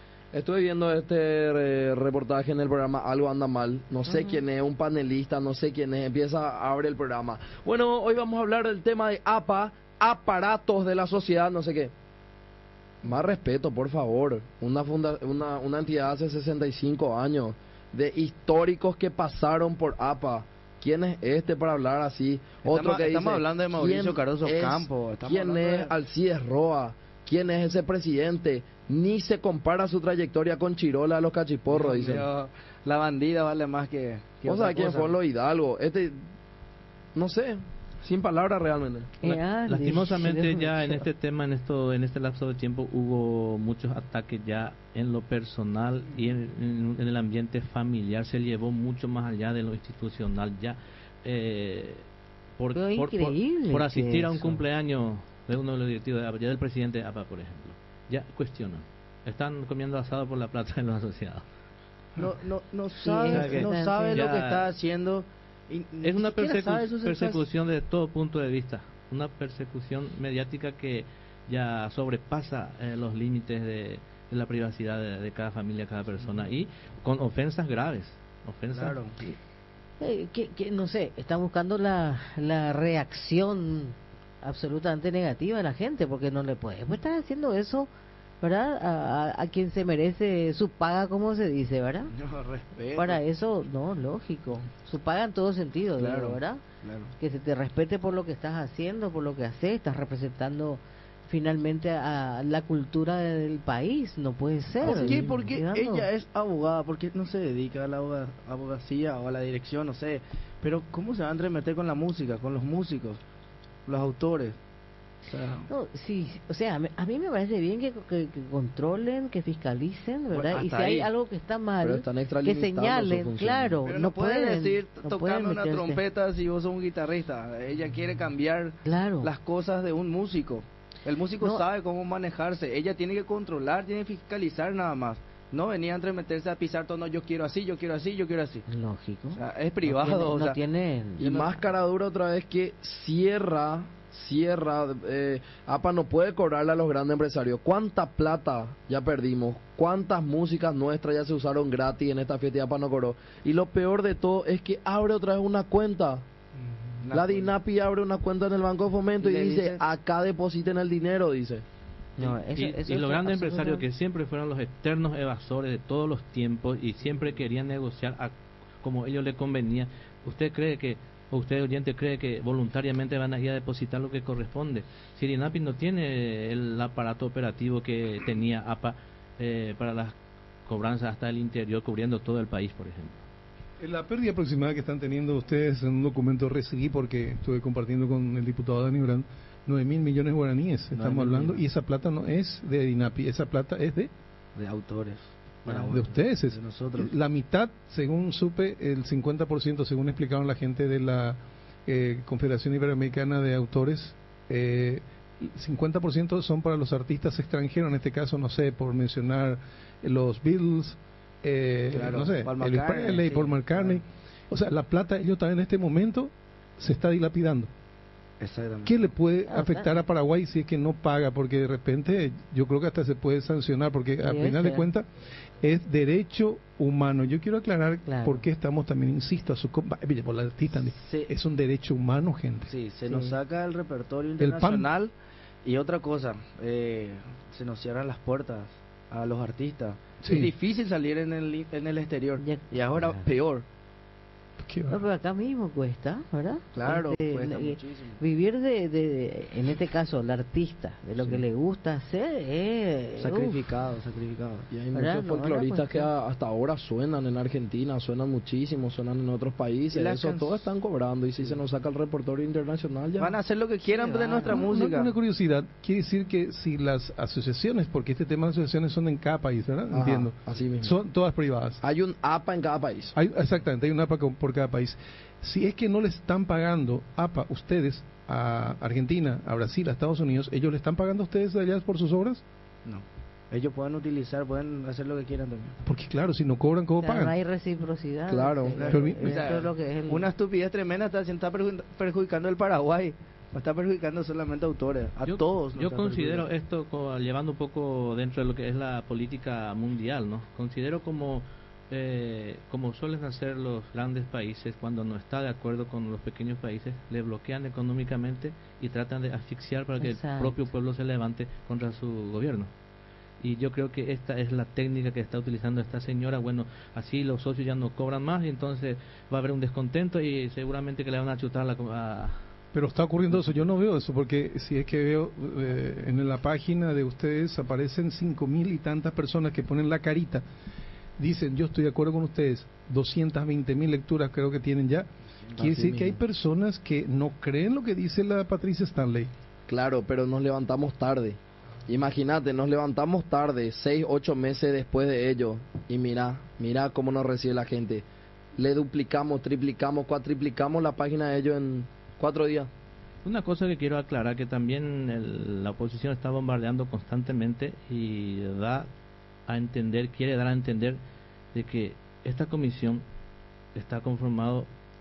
Estuve viendo este reportaje en el programa Algo Anda Mal. No sé quién es, un panelista, no sé quién es. Empieza a abrir el programa. Bueno, hoy vamos a hablar del tema de APA, aparatos de la sociedad, no sé qué. Más respeto, por favor. Una, funda una, una entidad hace 65 años de históricos que pasaron por APA. ¿Quién es este para hablar así? Otro que estamos hablando de Mauricio Caruso Campo. ¿Quién es Alcides Roa? ¿Quién es ese presidente? ni se compara su trayectoria con Chirola a los cachiporros, dice. La bandida vale más que... que o sea, quién fue los Hidalgo. Este, no sé, sin palabras realmente. lastimosamente ya en este tema, en esto, en este lapso de tiempo hubo muchos ataques ya en lo personal y en, el ambiente familiar se llevó mucho más allá de lo institucional ya. Eh, por, por, asistir a un cumpleaños de uno de los directivos, ya del presidente APA, por ejemplo ya cuestionan. Están comiendo asado por la plata de los asociados. No, no, no sabe, no sabe lo que está haciendo. Es una persecución de todo punto de vista. Una persecución mediática que ya sobrepasa eh, los límites de, la privacidad de, cada familia, cada persona y con ofensas graves. Ofensas. Claro. Eh, que, no sé, están buscando la, la reacción absolutamente negativa a la gente, porque no le puede pues estar haciendo eso, ¿verdad? A, quien se merece su paga, como se dice, ¿verdad? Para eso, no, lógico. Su paga en todo sentido, claro, ¿verdad? Que se te respete por lo que estás haciendo, por lo que haces, estás representando finalmente a la cultura del país, no puede ser. ¿Por qué? Porque ella es abogada, porque no se dedica a la abogacía o a la dirección, no sé. Pero ¿cómo se va a entremeter con la música, con los músicos? los autores. No, sí, o sea, a mí me parece bien que, que, controlen, que fiscalicen, ¿verdad? y si hay algo que está mal, que señalen, claro. no, pueden, decir tocando una trompeta si vos sos un guitarrista. Ella quiere cambiar las cosas de un músico. El músico sabe cómo manejarse. Ella tiene que controlar, tiene que fiscalizar nada más. No venía a entremeterse a pisar todo, no, yo quiero así, yo quiero así, yo quiero así. Lógico. es privado. No tiene, y más cara dura otra vez que cierra, cierra, eh, APA no puede cobrarle a los grandes empresarios. ¿Cuánta plata ya perdimos? ¿Cuántas músicas nuestras ya se usaron gratis en esta fiesta y APA no cobró? Y lo peor de todo es que abre otra vez una cuenta. La DINAPI abre una cuenta en el Banco de Fomento y, dice, acá depositen el dinero, dice y, los grandes empresarios que siempre fueron los eternos evasores de todos los tiempos y siempre querían negociar a, como ellos les convenía, ¿usted cree que, o usted oyente cree que voluntariamente van a ir a depositar lo que corresponde? Sirinapi no tiene el aparato operativo que tenía APA eh, para las cobranzas hasta el interior, cubriendo todo el país, por ejemplo. La pérdida aproximada que están teniendo ustedes en un documento recibí porque estuve compartiendo con el diputado Dani Brand 9 mil millones de guaraníes, estamos hablando, y esa plata no es de Dinapi, esa plata es de... De autores. De ustedes. Es, de nosotros. La mitad, según supe, el 50%, según explicaron la gente de la eh, Confederación Iberoamericana de Autores, eh, 50% son para los artistas extranjeros, en este caso, no sé, por mencionar los Beatles, eh, no sé, Paul McCartney, Paul McCartney. O sea, la plata, ellos también en este momento se está dilapidando. ¿Qué le puede ah, afectar a Paraguay si es que no paga? Porque de repente yo creo que hasta se puede sancionar, porque al final de cuentas es derecho humano. Yo quiero aclarar por qué estamos también, insisto, a su por la artista, es un derecho humano, gente. Sí, se nos saca el repertorio internacional. Y otra cosa, eh, se nos cierran las puertas a los artistas. Es difícil salir en el, en el exterior. Y ahora peor No, pero acá mismo cuesta, ¿verdad? Claro, este, cuesta muchísimo. Vivir de, de, en este caso, el artista, de lo que le gusta hacer es... Sacrificado, sacrificado. Y hay muchos folcloristas que hasta ahora suenan en Argentina, suenan muchísimo, suenan en otros países, eso todos están cobrando y si se nos saca el repertorio internacional ya... Van a hacer lo que quieran de nuestra música. Una, curiosidad, quiere decir que si las asociaciones, porque este tema de asociaciones son en cada país, ¿verdad? Entiendo. Así mismo. Son todas privadas. Hay un APA en cada país. Hay, exactamente, hay un APA por cada país. Si es que no le están pagando APA ustedes a Argentina, a Brasil, a Estados Unidos, ¿ellos le están pagando a ustedes allá por sus obras? No. Ellos pueden utilizar, pueden hacer lo que quieran también. Porque claro, si no cobran, ¿cómo pagan? No hay reciprocidad. Claro. Una estupidez tremenda está, está perjudicando el Paraguay. Está perjudicando solamente a autores, a todos. Yo considero esto llevando un poco dentro de lo que es la política mundial, ¿no? Considero como eh, como suelen hacer los grandes países, cuando no está de acuerdo con los pequeños países, le bloquean económicamente y tratan de asfixiar para que el propio pueblo se levante contra su gobierno. Y yo creo que esta es la técnica que está utilizando esta señora. Bueno, así los socios ya no cobran más y entonces va a haber un descontento y seguramente que le van a chutar la, a, pero está ocurriendo eso, yo no veo eso, porque si es que veo eh, en la página de ustedes aparecen cinco mil y tantas personas que ponen la carita dicen, yo estoy de acuerdo con ustedes, 220 mil lecturas creo que tienen ya. Quiere decir que hay personas que no creen lo que dice la Patricia Stanley. Claro, pero nos levantamos tarde. Imagínate, nos levantamos tarde, seis, ocho meses después de ello, y mira, mira cómo nos recibe la gente. Le duplicamos, triplicamos, cuatriplicamos la página de ellos en cuatro días. Una cosa que quiero aclarar, que también la oposición está bombardeando constantemente y da a entender, quiere dar a entender de que esta comisión está conformado,